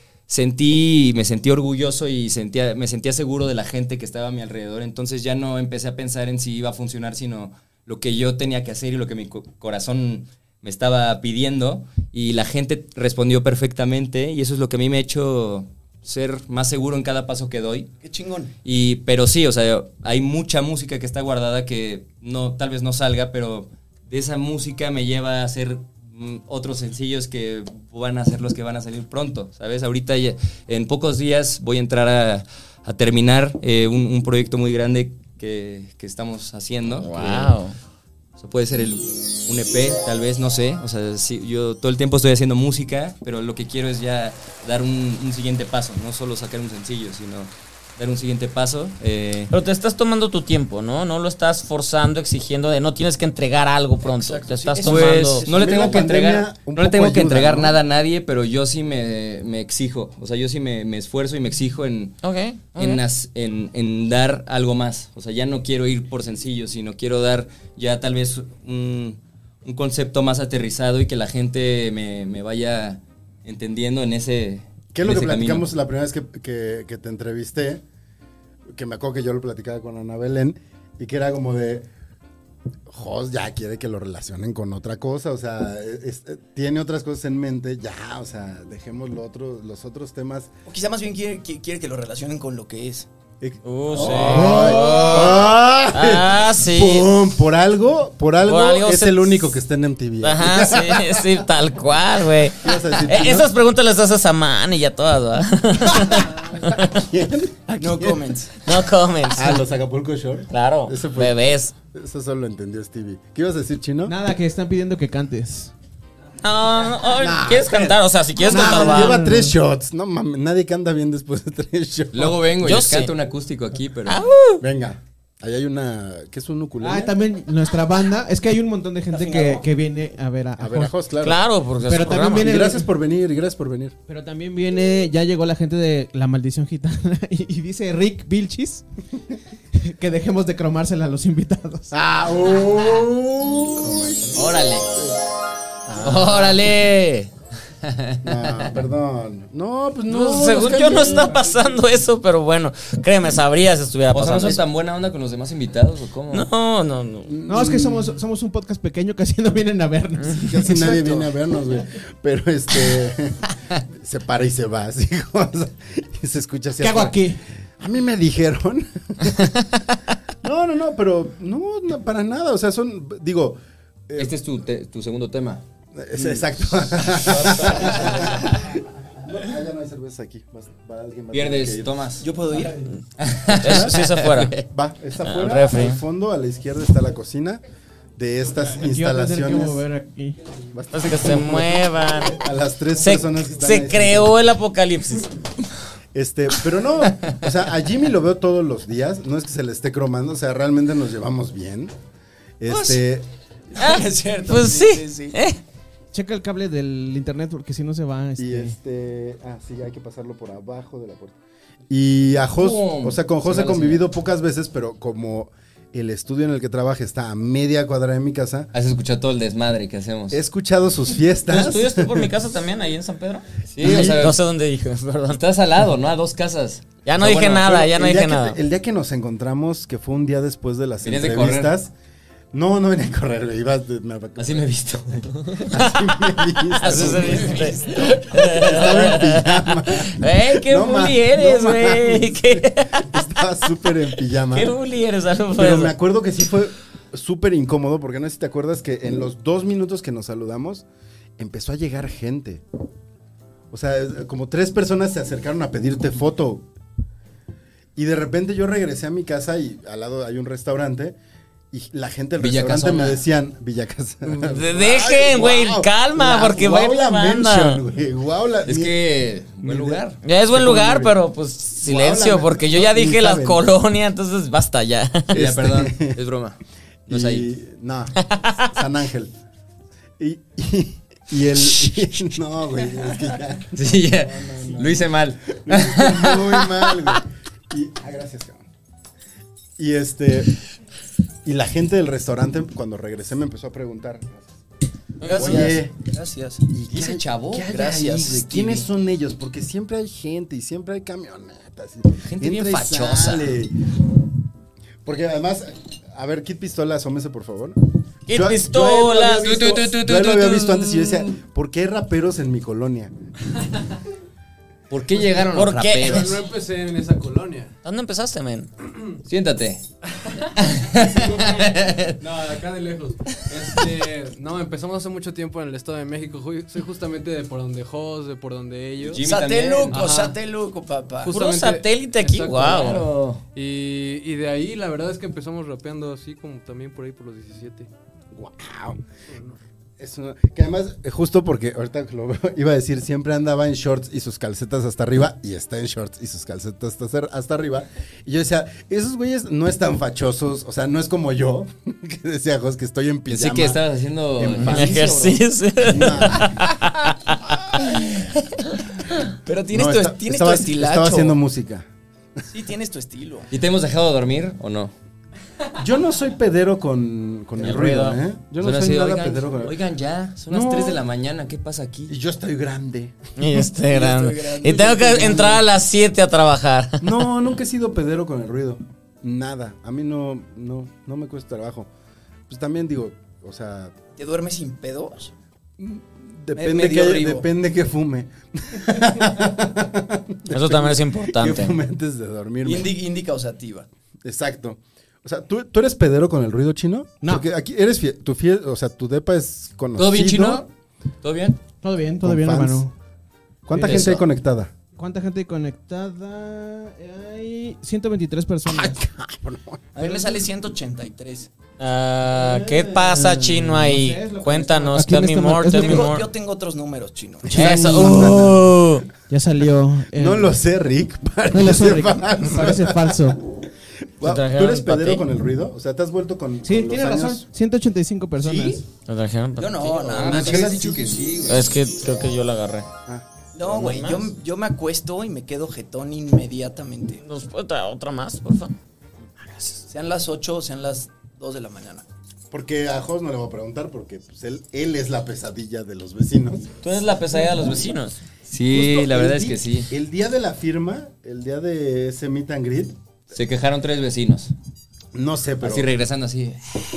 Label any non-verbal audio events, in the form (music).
sentí, me sentí orgulloso y sentía, me sentía seguro de la gente que estaba a mi alrededor. Entonces ya no empecé a pensar en si iba a funcionar, sino lo que yo tenía que hacer y lo que mi co- corazón me estaba pidiendo y la gente respondió perfectamente y eso es lo que a mí me ha hecho ser más seguro en cada paso que doy. Qué chingón. Y, pero sí, o sea, hay mucha música que está guardada que no, tal vez no salga, pero de esa música me lleva a hacer mm, otros sencillos que van a ser los que van a salir pronto, ¿sabes? Ahorita ya- en pocos días voy a entrar a, a terminar eh, un, un proyecto muy grande que, que estamos haciendo. que- Wow. o sea, puede ser el, un EP, tal vez, no sé. O sea, sí, yo todo el tiempo estoy haciendo música, pero lo que quiero es ya dar un, un siguiente paso, no solo sacar un sencillo, sino dar un siguiente paso. eh, Pero te estás tomando tu tiempo, ¿no? No lo estás forzando, exigiendo de no tienes que entregar algo pronto. Exacto, te sí. estás Eso tomando. pues no También le tengo la que pandemia entregar, un no le poco tengo que ayuda, entregar ¿no? nada a nadie, pero yo sí me, me exijo. O sea, yo sí me, me esfuerzo y me exijo en, Ok, ok. en, as- en- en dar algo más. O sea, ya no quiero ir por sencillo, sino quiero dar ya tal vez un, un concepto más aterrizado y que la gente me, me vaya entendiendo en ese. ¿Qué es lo en que ese camino. platicamos la primera vez que, que- que te entrevisté? Que me acuerdo que yo lo platicaba con Ana Belén y que era como de. Jos ya quiere que lo relacionen con otra cosa, o sea, e-, es- es- tiene otras cosas en mente, ya, o sea, dejemos lo otro- los otros temas. O quizá más bien quiere, qui- quiere que lo relacionen con lo que es. Eh, Uh, sí. ¡Ay! Ah, sí. ¡Pum! Por algo, por algo, algo es se- el único que está en MTV. Ajá, sí, sí, tal cual, güey. ibas a decir, Eh, no? Esas preguntas las haces a Man y a todas, (laughs) ¿verdad? No comments. No comments. (laughs) Ah, los Acapulco Shore. Claro, Ese fue- bebés. Eso solo lo entendió Stevie. ¿Qué ibas a decir, chino? Nada, que están pidiendo que cantes. Ah, ay, ¿Quieres cantar? O sea, si quieres cantar, Nah, va. Pues lleva tres shots. No mames, nadie canta bien después de tres shots. Luego vengo y Yo les sé. Ah, canto un acústico aquí, pero. Venga, ahí hay una. ¿Qué es un ukulele? Ah, también nuestra banda. Es que hay un montón de gente que, que viene a ver a, A ver, a Jos. Jos, claro. Claro, porque es Pero un también programa. Y viene- gracias por venir, y gracias por venir. Pero también viene, ya llegó la gente de La Maldición Gitana (laughs) y, y dice Rick Vilchis (laughs) que dejemos de cromársela a los invitados. Ah, uy. Órale. Órale. No, perdón. No, pues no. No, según nos yo no cambies. está pasando eso, pero bueno, créeme, sabría si estuviera O sea, ¿no pasando son eso. tan buena onda con los demás invitados o cómo? No, no, no. No, es que somos, somos un podcast pequeño, casi no vienen a vernos. Ah, Casi nadie viene a vernos, güey. Pero este. se para y se va, así. o sea, (laughs) y se escucha así. ¿Qué hago afuera. aquí? A mí me dijeron. no, no, no, pero no, no, para nada. O sea, son. Digo. eh, Este es tu, te- tu segundo tema. Es- (laughs) exacto. No, ya no hay cerveza aquí. Vas- va- alguien va a tener que Pierdes, ir. tomas. Yo puedo (laughs) ir. Eso sí se (laughs) fuera. Va, está Ah, afuera. refri. Al fondo, a la izquierda, está la cocina de Yo estas voy a tener que instalaciones. mover aquí. Va a estar- Es que (laughs) se muevan. A las tres Se, personas que están se ahí creó el apocalipsis. Este, pero no, o sea, a Jimmy lo veo todos los días, no es que se le esté cromando, o sea, realmente nos llevamos bien. Pues, Este, Ah, Es cierto, Pues sí, sí. sí, sí. eh. Checa el cable del internet porque si no se va. y Este. este, ah, sí, hay que pasarlo por abajo de la puerta. Y a Jos, o sea, con Jos he convivido pocas veces, pero como el estudio en el que trabaja está a media cuadra de mi casa, Has escuchado todo el desmadre que hacemos. he escuchado sus (laughs) ¿No fiestas. (laughs) estudias tú por mi casa también, ahí en San Pedro? Ah. Sí, o (laughs) sea, no sé dónde dije, perdón. estás al lado, ¿no? A dos casas. Ya no O sea, dije bueno, nada, ya no Ah, El día dije que- nada. el día que nos encontramos, que fue un día después de las Venías de entrevistas, no, no venía a correr, güey, iba, (laughs) me, Así me he visto. así me viste, (laughs) Así se güey. viste. Estaba en pijama. (laughs) ¡Ey, qué No ma- bully eres, no güey! mames. ¿Qué, (laughs) Estaba súper en pijama. qué bully eres? (laughs) algo fue Pero eso. me acuerdo que sí fue súper incómodo, porque no sé si te acuerdas que en los dos minutos que nos saludamos, empezó a llegar gente. O sea, es- como tres personas se acercaron a pedirte foto. Y de repente yo regresé a mi casa y al lado hay un restaurante. Y la gente del Villa restaurante Casona. me decían, Villacas. De- dejen, güey, calma, porque va a ir la banda. Es que. Buen lugar. Ya es buen Como lugar, mi- pero pues silencio, Guau, la- porque yo ya ni dije la saben. colonia, entonces basta ya. (laughs) Ya, Este- perdón. Es broma. No (laughs) es ahí. Y- (laughs) No, San Ángel. Y, y, y el. y- no, güey, es que ya. Sí, ya. Lo hice mal. lo hice Muy mal, güey. Y, ah, gracias, cabrón. Y este. Y la gente del restaurante, cuando regresé, me empezó a preguntar. Oye, Gracias. ¿y qué ese hay- chavo? qué hay Gracias, ahí, güey? Stevie. ¿Quiénes son ellos? Porque siempre hay gente y siempre hay camionetas. Gente bien Entra y fachosa. sale. Porque además, a ver, Kid Pistola, asómese por favor. Y Yo- yo a él lo había pistolas. visto- Tu, tu, tu, Yo a él lo había tu, tu. visto antes y yo decía, ¿por qué hay raperos en mi colonia? ¿Por qué llegaron ¿Por los qué? raperos? No empecé en esa colonia. (laughs) ¿Dónde empezaste, men? Siéntate. No, de acá de lejos. Este, (laughs) no, empezamos hace mucho tiempo en el Estado de México. Ju- Soy justamente de por donde Jos, de por donde ellos. Jimmy también. Sateluco, Ajá. sateluco, papá. Justo. Puro Justamente- satélite aquí, Exacto. wow. Claro. Y, y de ahí la verdad es que empezamos rapeando así como también por ahí por los 17. ¡Wow! Es una- que además, eh, justo porque ahorita que lo veo, (laughs) iba a decir, siempre andaba en shorts y sus calcetas hasta arriba, y está en shorts y sus calcetas hasta, cer- hasta arriba. Y yo decía, esos güeyes no están fachosos, o sea, no es como yo, (laughs) que decía Jos que estoy en Pensé pijama. que estabas haciendo. En paz. Ejercicio. Pero No, tienes tu, esta- tienes tu estaba, estilacho. estaba haciendo música. Sí, tienes tu estilo. ¿Y te hemos dejado dormir o no? Yo no soy pedero con, con el, ruido, ¿eh? Yo no Suena soy así, nada oigan, pedero con el Oigan, ya, son las No. 3 de la mañana, ¿qué pasa aquí? Y yo estoy grande. (laughs) Y este Yo estoy grande. grande, Y tengo yo estoy que grande. entrar a las 7 a trabajar. No, nunca he sido pedero con el ruido. Nada. A mí no, no, no me cuesta trabajo. Pues también digo, o sea, ¿Te duermes sin pedos? Me- depende me que, dio ribo. depende que fume. Eso también es Que importante. fume antes de dormirme. Indi, indi causativa. Exacto. O sea, ¿tú, tú eres pedero con el ruido chino? No. Porque aquí eres fiel, tu fiel, o sea, tu depa es conocido. ¿Todo bien, chino? ¿Todo bien? Todo bien, todo Con bien, fans. hermano. ¿Cuánta Eso. gente hay conectada? ¿Cuánta gente hay conectada? Hay 123 personas. A ver, me sale 183. (laughs) Ah, ¿Qué pasa, chino, ahí? No sé, es lo que Cuéntanos, está- aquí tell en este me more, momento- tell me Tengo- more. Yo tengo otros números, chino. Eso. uh. Ya salió. el- (laughs) No lo sé, Rick. para (laughs) No lo que sé, Rick. sepas. Parece falso. Wow, ¿Tú trajeron eres pa' pedero ti? con el ruido? O sea, ¿te has vuelto con, Sí, con los tienes años? razón. 185 personas. ¿Lo trajeron? Yo no, nada más. habías dicho que sí, Es que creo que yo la agarré. No, güey, yo, yo me acuesto y me quedo jetón inmediatamente. ¿Nos puede traer otra más, por favor? Sean las 8 o sean las 2 de la mañana. Porque a Jos no le voy a preguntar porque pues, él, él es la pesadilla de los vecinos. Tú eres la pesadilla de los vecinos. Sí, Justo la el verdad es di- que sí. El día de la firma, el día de ese meet and greet, Se quejaron tres vecinos. no sé, pero Así regresando así.